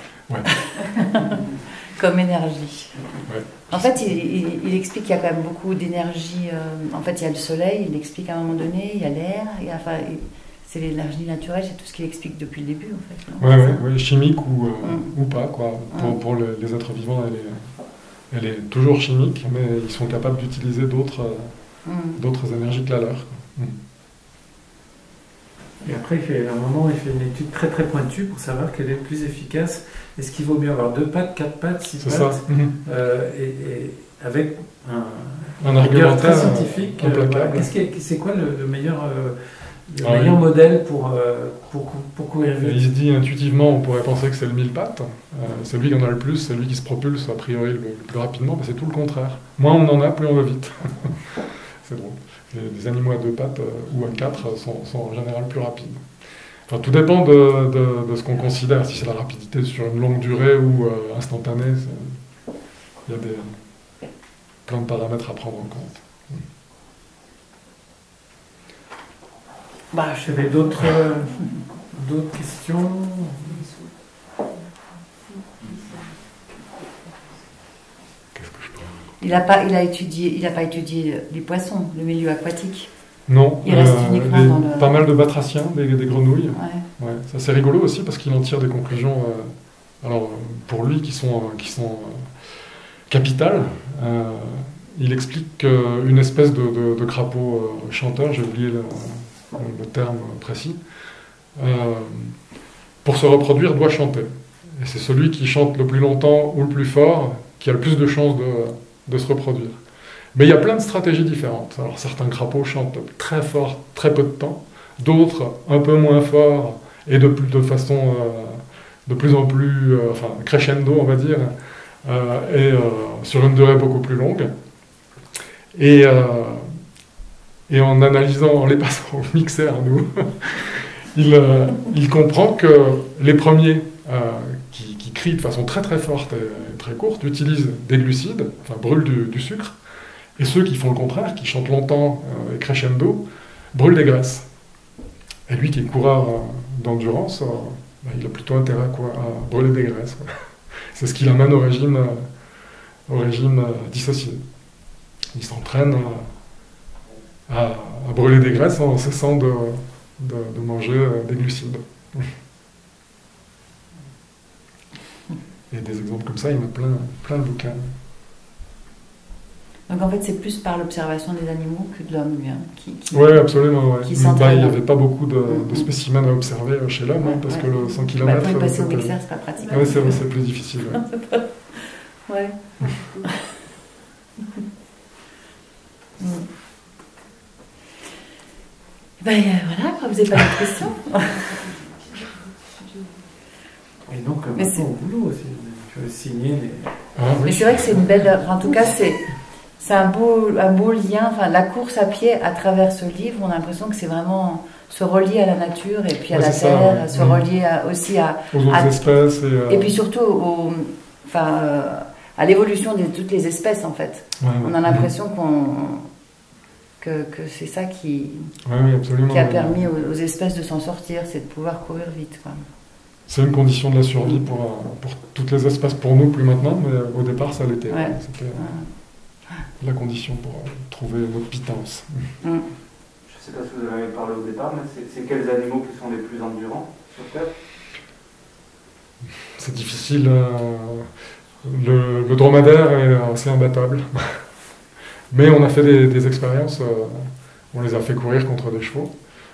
Ouais. Comme énergie. Ouais. En fait, il, explique qu'il y a quand même beaucoup d'énergie. Euh, en fait, il y a le soleil, il explique à un moment donné, il y a l'air, enfin, c'est l'énergie naturelle, c'est tout ce qu'il explique depuis le début, en fait. Oui, ouais, chimique ou, euh, mm. ou pas, quoi. Pour, mm. pour les êtres vivants, elle est, elle est, toujours chimique, mais ils sont capables d'utiliser d'autres mm. d'autres énergies que la leur. Et après, il fait, à un moment, il fait une étude très très pointue pour savoir quelle est le plus efficace. Est-ce qu'il vaut mieux avoir deux pattes, quatre pattes, six pattes ça. Euh, et, avec un, un argumentaire très scientifique. Euh, c'est quoi le, meilleur le ah meilleur modèle pour, euh, pour, pour, courir vite? Il se dit intuitivement, on pourrait penser que c'est le mille pattes. Euh, c'est lui qui en a le plus, c'est lui qui se propulse a priori le, plus rapidement, c'est tout le contraire. Moins on en a, plus on va vite. c'est drôle. Les, animaux à deux pattes euh, ou à quatre sont, sont, en général plus rapides. Tout dépend de, ce qu'on considère, si c'est la rapidité sur une longue durée ou instantanée. Il y a des, plein de paramètres à prendre en compte. Bah, J'avais euh, d'autres questions. Il n'a pas, il a étudié, il a pas étudié les poissons, le milieu aquatique. Non. Il reste euh, uniquement dans le... Pas mal de batraciens, des, des grenouilles. Ouais. ouais. Ça c'est rigolo aussi parce qu'il en tire des conclusions. Euh, alors pour lui qui sont qui sont capitales. il explique qu'une espèce de, de, de crapaud chanteur, j'ai oublié le, le terme précis, euh, pour se reproduire doit chanter. Et c'est celui qui chante le plus longtemps ou le plus fort qui a le plus de chances de, se reproduire. Mais il y a plein de stratégies différentes. Alors certains crapauds chantent très fort, très peu de temps, d'autres un peu moins fort et de, de façon euh, de plus en plus euh, enfin, crescendo, on va dire, et sur une durée beaucoup plus longue. Et en analysant, les passant au mixeur, nous, il, euh, comprend que les premiers euh, qui, crient de façon très très forte très courte utilisent des glucides, enfin brûlent du, sucre, et ceux qui font le contraire, qui chantent longtemps euh, et crescendo, brûlent des graisses. Et lui qui est coureur d'endurance, bah, il a plutôt intérêt à brûler des graisses. C'est ce qui l'amène au régime, dissocié. Il s'entraîne à, brûler des graisses en cessant de, manger euh, des glucides. Et des exemples comme ça, il y en a plein, plein de bouquins. Donc en fait, c'est plus par l'observation des animaux que de l'homme, lui. Hein, qui, absolument. Bah, il n'y avait pas beaucoup de, mm-hmm. spécimens à observer euh, chez l'homme, hein, parce que le 100 km. Bah, pour passer au mixeur, c'est pas pratique. Oui, c'est vrai, c'est plus difficile. ouais. mm. Ben euh, voilà, vous n'avez pas de questions? Et donc, euh, c'est au boulot aussi. Tu veux signer les. Ah, Mais c'est vrai que c'est une belle. En tout cas, c'est. C'est un beau, un beau lien, enfin la course à pied à travers ce livre, on a l'impression que c'est vraiment se relier à la nature et puis à la terre, se mm. relier aussi à, aux autres espèces et, euh, et, puis surtout au, enfin, à l'évolution de toutes les espèces en fait. on a l'impression qu'on que, que c'est ça qui, qui a permis aux, espèces de s'en sortir, c'est de pouvoir courir vite. C'est une condition de la survie pour, pour, toutes les espèces, pour nous plus maintenant, mais au départ ça l'était. C'était la condition pour trouver notre pitance. Mm. Je ne sais pas si vous avez parlé au départ, mais c'est quels animaux qui sont les plus endurants sur Terre? C'est difficile. Euh, le, le, dromadaire est assez imbattable. Mais on a fait des, expériences, euh, on les a fait courir contre des chevaux,